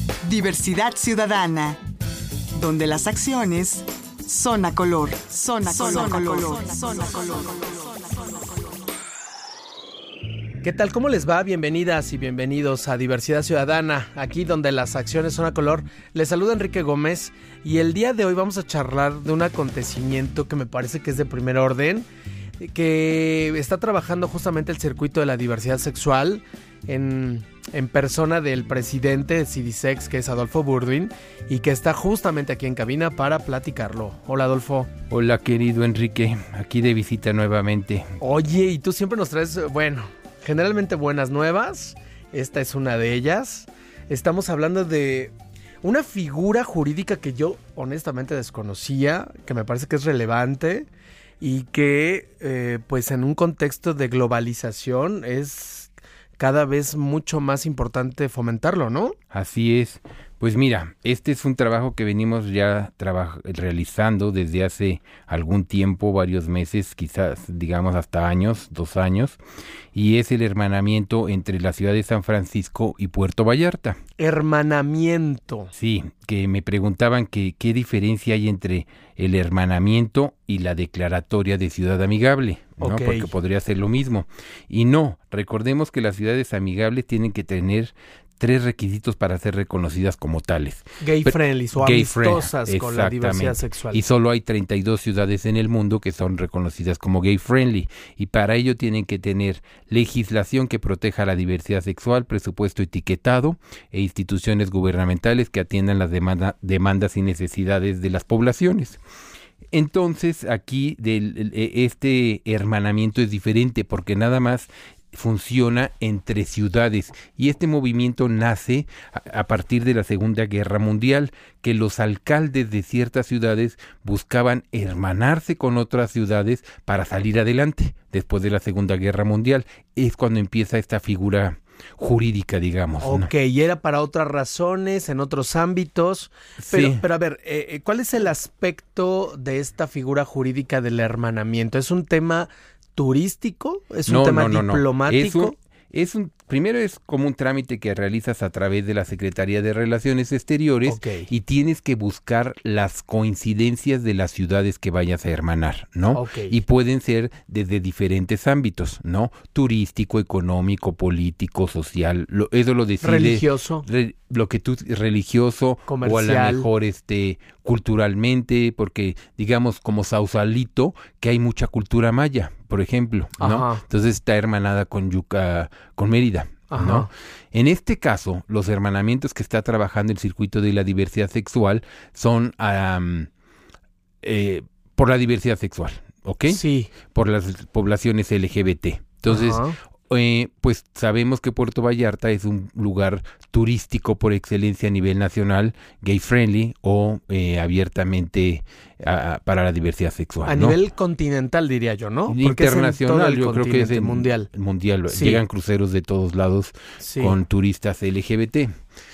Diversidad Ciudadana, donde las acciones son a color, son a color, color, son a color. ¿Qué tal? ¿Cómo les va? Bienvenidas y bienvenidos a Diversidad Ciudadana, aquí donde las acciones son a color. Les saluda Enrique Gómez y el día de hoy vamos a charlar de un acontecimiento que me parece que es de primer orden, que está trabajando justamente el circuito de la diversidad sexual en, en persona del presidente de CIDISEX, que es Adolfo Burdwin, y que está justamente aquí en cabina para platicarlo. Hola Adolfo. Hola querido Enrique, aquí de visita nuevamente. Oye, y tú siempre nos traes, bueno, generalmente buenas nuevas. Esta es una de ellas. Estamos hablando de una figura jurídica que yo honestamente desconocía, que me parece que es relevante y que eh, pues en un contexto de globalización es cada vez mucho más importante fomentarlo, ¿no? Así es. Pues mira, este es un trabajo que venimos ya realizando desde hace algún tiempo, varios meses, quizás digamos hasta años, dos años, y es el hermanamiento entre la ciudad de San Francisco y Puerto Vallarta. Hermanamiento. Sí, que me preguntaban que qué diferencia hay entre el hermanamiento y la declaratoria de ciudad amigable, ¿no? Porque podría ser lo mismo. Y no, recordemos que las ciudades amigables tienen que tener tres requisitos para ser reconocidas como tales. Gay friendly o amistosas con la diversidad sexual. Y solo hay 32 ciudades en el mundo que son reconocidas como gay friendly y para ello tienen que tener legislación que proteja la diversidad sexual, presupuesto etiquetado e instituciones gubernamentales que atiendan las demandas y necesidades de las poblaciones. Entonces aquí del, e, este hermanamiento es diferente porque nada más funciona entre ciudades y este movimiento nace a, partir de la Segunda Guerra Mundial, que los alcaldes de ciertas ciudades buscaban hermanarse con otras ciudades para salir adelante después de la Segunda Guerra Mundial. Es cuando empieza esta figura jurídica, digamos. Ok, y era para otras razones, en otros ámbitos. Pero, sí. pero a ver, eh, eh, ¿cuál es el aspecto de esta figura jurídica del hermanamiento? ¿Es un tema turístico? ¿Es un tema diplomático? Es un, primero es como un trámite que realizas a través de la Secretaría de Relaciones Exteriores y tienes que buscar las coincidencias de las ciudades que vayas a hermanar, ¿no? Y pueden ser desde diferentes ámbitos, ¿no? Turístico, económico, político, social, lo, eso lo decide religioso, lo que tú religioso o a lo mejor este culturalmente, porque digamos como Sausalito que hay mucha cultura maya, por ejemplo, ¿no? Entonces está hermanada con Yuca, con Mérida, ¿no? En este caso, los hermanamientos que está trabajando el circuito de la diversidad sexual son eh, por la diversidad sexual, ¿ok? Sí. Por las poblaciones LGBT. Entonces, eh, pues sabemos que Puerto Vallarta es un lugar turístico por excelencia a nivel nacional, gay friendly o eh, abiertamente para la diversidad sexual. A nivel continental diría yo, ¿no? Internacional, yo creo que es mundial. Mundial. Llegan cruceros de todos lados con turistas LGBT.